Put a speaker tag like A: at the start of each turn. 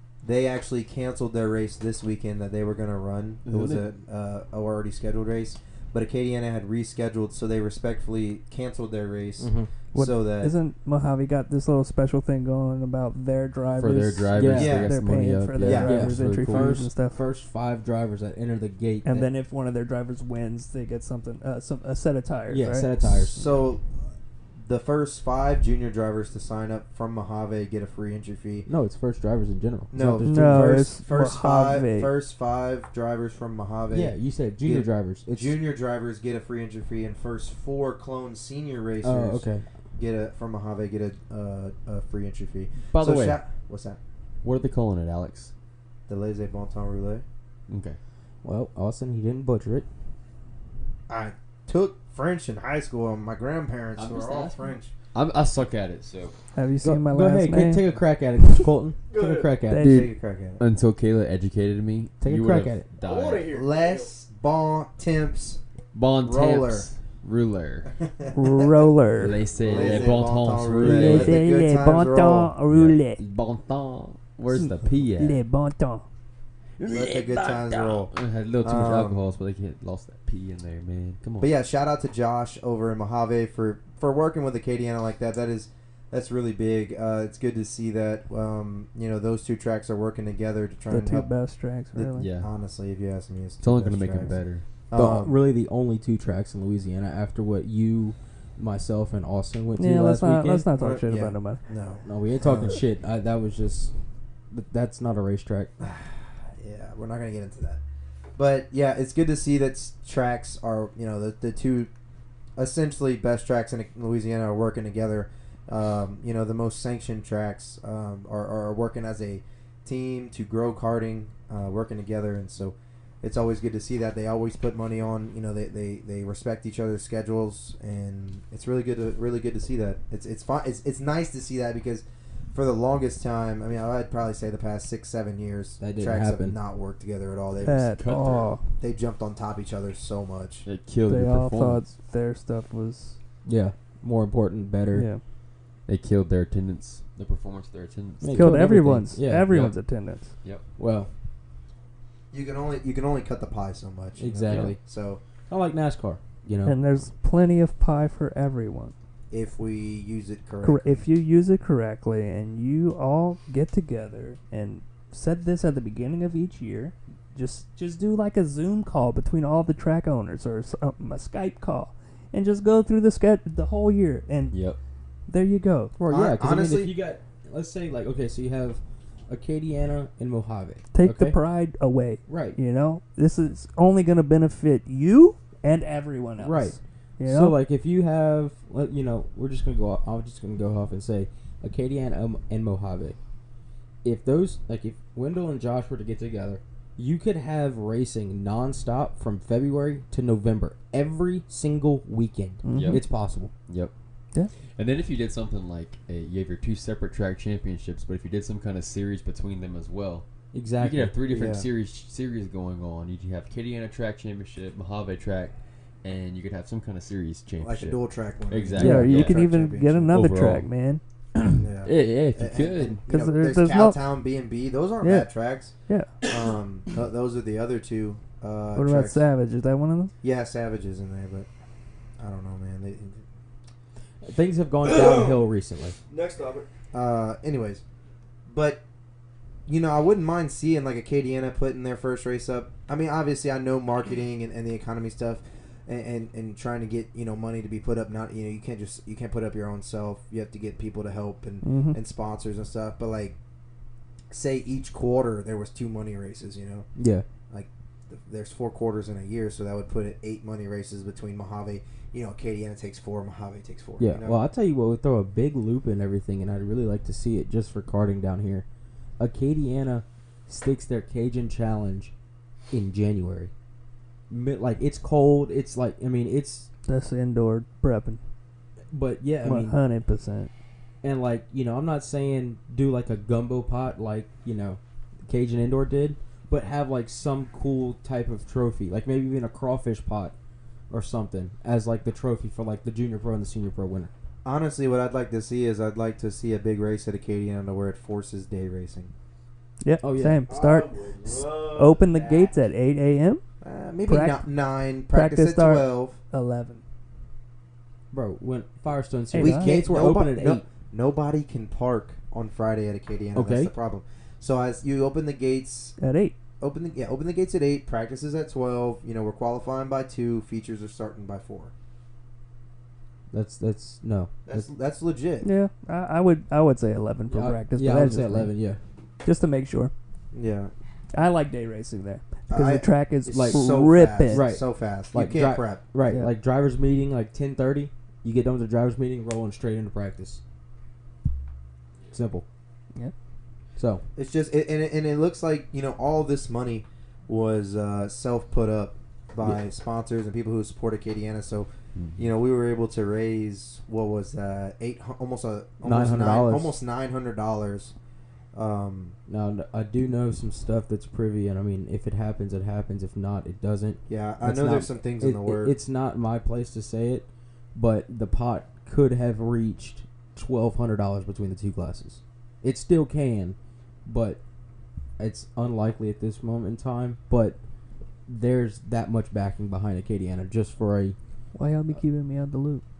A: they actually canceled their race this weekend that they were going to run. It was a, uh, a already scheduled race, but Acadiana had rescheduled, so they respectfully canceled their race
B: Mm.
C: What-
A: so that
C: Isn't Mojave got this little special thing going about their drivers?
D: For their drivers,
A: Yeah.
D: they got
C: They're
D: some money
C: paying
D: up.
C: for their
A: Yeah. Yeah.
C: drivers'
D: That's
C: entry
D: really
C: fees
B: First-
C: and stuff.
B: first five drivers that enter the gate.
C: And
B: that-
C: then if one of their drivers wins, they get something, uh, some a set of tires.
B: yeah,
C: right?
B: set of tires.
A: so the first five junior drivers to sign up from Mojave get a free entry fee.
B: No, it's first drivers in general. It's
A: No,
B: not just
C: No.
A: first,
C: it's
A: first
C: Mojave.
A: five first five drivers from Mojave.
B: yeah, you said junior
A: Yeah.
B: drivers. It's
A: Junior drivers get a free entry fee, and first four clone senior racers
B: Oh, okay.
A: get a from Mojave get a uh, a free entry fee.
D: By the
A: So
D: way,
A: shout- what's that?
D: what are they calling it, Alex?
A: The laissez bon temps relay.
D: Okay.
B: Well, Austin, he didn't butcher it.
A: I took French in high school, and my grandparents
D: I'm
A: were
D: just
A: all
D: asking.
A: French.
D: I'm, I suck at it, so.
C: Have you
B: Go,
C: seen my
B: go
C: last
B: ahead,
C: name?
B: get- take a crack at it, Colton.
E: Go
B: take a
E: ahead.
B: crack at it.
C: Dude.
A: Take a crack at it.
D: Until Kayla educated me,
B: Take a
D: you
B: crack
D: would've
B: at it.
E: I want to
D: Died.
E: hear.
A: Less bon temps.
D: Bon
A: Roller.
D: temps. Ruler.
C: Roller.
D: They say
A: Laissez
D: les
A: bon
D: bon
A: temps
D: temps
A: rouler.
D: roulés.
A: Let the good
C: Les
A: times
C: bon
A: roll.
C: temps roulés.
D: Bon temps. Where's the P at?
C: Les bon temps.
A: Let the good times roll.
D: I had a little too
A: Um,
D: much alcohol, so they can't lost that P in there, man. Come on.
A: But yeah, shout out to Josh over in Mojave for for working with Acadiana like that. That is that's really big. Uh, it's good to see that um, you know those two tracks are working together to try
C: The
A: and
C: two
A: help.
C: best tracks,
A: The-
C: really.
D: Yeah.
A: Honestly, if you ask me, it's,
D: It's only
A: two
D: gonna
A: best
D: make it
A: tracks.
D: better.
C: Uh,
B: The,
A: Um,
B: really, the only two tracks in Louisiana after what you, myself, and Austin went to
C: Yeah,
B: last
C: let's not
B: weekend.
C: let's not
A: Or-
C: talk shit
A: yeah.
C: about nobody.
A: no,
B: No, we ain't talking
A: Uh,
B: shit. I, that was just. th- That's not a racetrack.
A: yeah, we're not gonna get into that. But yeah, it's good to see that s- tracks are you know the the two essentially best tracks in Louisiana are working together. Um, you know the most sanctioned tracks um, are are working as a team to grow karting, uh, working together, and so it's always good to see that they always put money on. You know they, they, they respect each other's schedules, and it's really good to really good to see that. It's it's fun. It's it's nice to see that because for the longest time, I mean, I'd probably say the past six seven years,
B: That didn't
A: tracks
B: happen.
A: have not worked together at all. They just,
C: At
D: cut
C: all,
A: they jumped on top of each other so much.
D: It killed
C: they
D: your
C: all thought
D: performance.
C: their stuff was
B: Yeah, more important, better.
C: yeah
D: It killed their attendance. The performance of their attendance.
B: Yeah. It killed
C: killed
B: everything.
C: everyone's
B: Yeah,
C: everyone's attendance.
B: Well,
A: You can only you can only cut the pie so much. you know?
B: Exactly.
A: So
B: I like NASCAR. You know,
C: And there's plenty of pie for everyone.
A: if we use it correctly,
C: Cor- if you use it correctly and you all get together and said this at the beginning of each year, just just do like a Zoom call between all the track owners or something, a Skype call, and just go through the ske- the whole year. And
D: Yep.
C: there you go.
B: Well,
A: Hon-
B: yeah, 'cause I
A: honestly-
B: mean, if you got, let's say, like, okay, so you have Acadiana and Mojave.
C: Take
B: okay?
C: the pride away.
B: Right.
C: You know, this is only going to benefit you and everyone else.
B: Right.
C: You know?
B: So, like, if you have, let- you know, we're just going to go off, I'm just going to go off and say Acadiana and- and Mojave. If those, like, if Wendell and Josh were to get together you could have racing nonstop from February to November every single weekend.
D: Yep.
C: Mm-hmm.
B: It's possible.
D: Yep.
C: Yeah.
D: And then if you did something like a, you have your two separate track championships, but if you did some kind of series between them as well,
B: Exactly.
D: you could have three different
A: Yeah.
D: series series going on. You could have Kittyana Track Championship, Mojave Track, and you could have some kind of series
A: like a
D: championship.
A: dual track one.
D: Exactly.
C: Yeah,
D: Yeah,
C: or you
D: yeah.
C: can
A: Track
C: even get
A: championship.
C: another
D: Overall.
C: track, man.
A: Yeah.
D: yeah, yeah, if you
A: And-
D: could.
A: and, you
C: 'Cause
A: know,
C: there-
A: there's,
C: there's no-
A: Cowtown B and B. Those aren't
C: Yeah.
A: bad tracks.
C: Yeah.
A: Um, th- those are the other two. Uh,
C: what about
A: tracks.
C: Savage? Is that one of them?
A: Yeah, Savage is in there, but I don't know, man. They,
B: Things have gone downhill recently.
E: Next topic.
A: uh, anyways, but you know, I wouldn't mind seeing like Acadiana putting their first race up. I mean, obviously, I know marketing and, and the economy stuff, and, and and trying to get you know money to be put up. Not you know you can't just you can't put up your own self. You have to get people to help and
C: Mm-hmm.
A: and sponsors and stuff. But like, say each quarter there was two money races. You know.
B: Yeah.
A: th- there's four quarters in a year, so that would put it eight money races between Mojave. You know, Acadiana takes four, Mojave takes four.
B: Yeah.
A: you know?
B: Well, I'll tell you what, we throw a big loop in everything, and I'd really like to see it just for carding down here. Acadiana sticks their Cajun challenge in January. Mid, like, it's cold. It's like, I mean, it's,
C: That's indoor prepping.
B: but yeah, I
C: One
B: mean,
C: hundred percent.
B: and like you know i'm not saying do like a gumbo pot like you know cajun indoor did but have like some cool type of trophy like maybe even a crawfish pot or something as like the trophy for like the junior pro and the senior pro winner
A: honestly, what I'd like to see is I'd like to see a big race at Acadiana to where it forces day racing.
C: Yeah.
B: Oh, yeah.
C: Same. Start.
E: I would
C: s-
E: love
C: Open the
E: that.
C: gates at eight a.m.
A: Uh, maybe
C: Prac-
A: not nine. Practice,
C: practice
A: at
C: start-
A: twelve.
C: Eleven.
B: bro when firestone
C: Hey,
B: series
C: we
B: gates were
A: nobo-
B: open at
A: no-
B: 8
A: Nobody can park on Friday at Acadiana.
B: Okay.
A: That's the problem. So as you open the gates,
C: At eight.
A: open the yeah, open the gates at eight. Practices at twelve. You know, we're qualifying by two. Features are starting by four.
B: that's that's no
A: That's that's legit.
C: Yeah. I, I would. I would say eleven for
B: yeah, I-
C: practice.
B: yeah
C: but
B: i would
C: that's
B: say
C: just me.
B: 11 yeah
C: Just to make sure.
A: Yeah,
C: I like day racing there because
A: I-
C: the track is
A: it's
C: like
A: so
C: ripping.
A: fast,
B: Right.
A: So fast.
B: Like,
A: you can't
B: dri-
A: prep.
B: right
C: Yeah.
B: like drivers meeting like 10.30 you get done with the drivers meeting rolling straight into practice simple
C: Yeah.
B: so
A: It's just, it, and, it, and it looks like you know all this money was uh, self put up by sponsors and people who support Acadiana. So,
D: Mm-hmm.
A: you know, we were able to raise what was that eight hu- almost a almost nine
B: $900.
A: almost nine hundred dollars. Um,
B: Now n- I do know some stuff that's privy, and I mean, if it happens, it happens. If not, it doesn't.
A: yeah, I
B: That's
A: know
B: not-
A: there's some things
B: It-
A: in the
B: it-
A: works.
B: it's not my place to say it, but the pot could have reached twelve hundred dollars between the two classes. It still can, but it's unlikely at this moment in time. But there's that much backing behind Acadiana just for a
C: Why y'all be keeping me out the loop?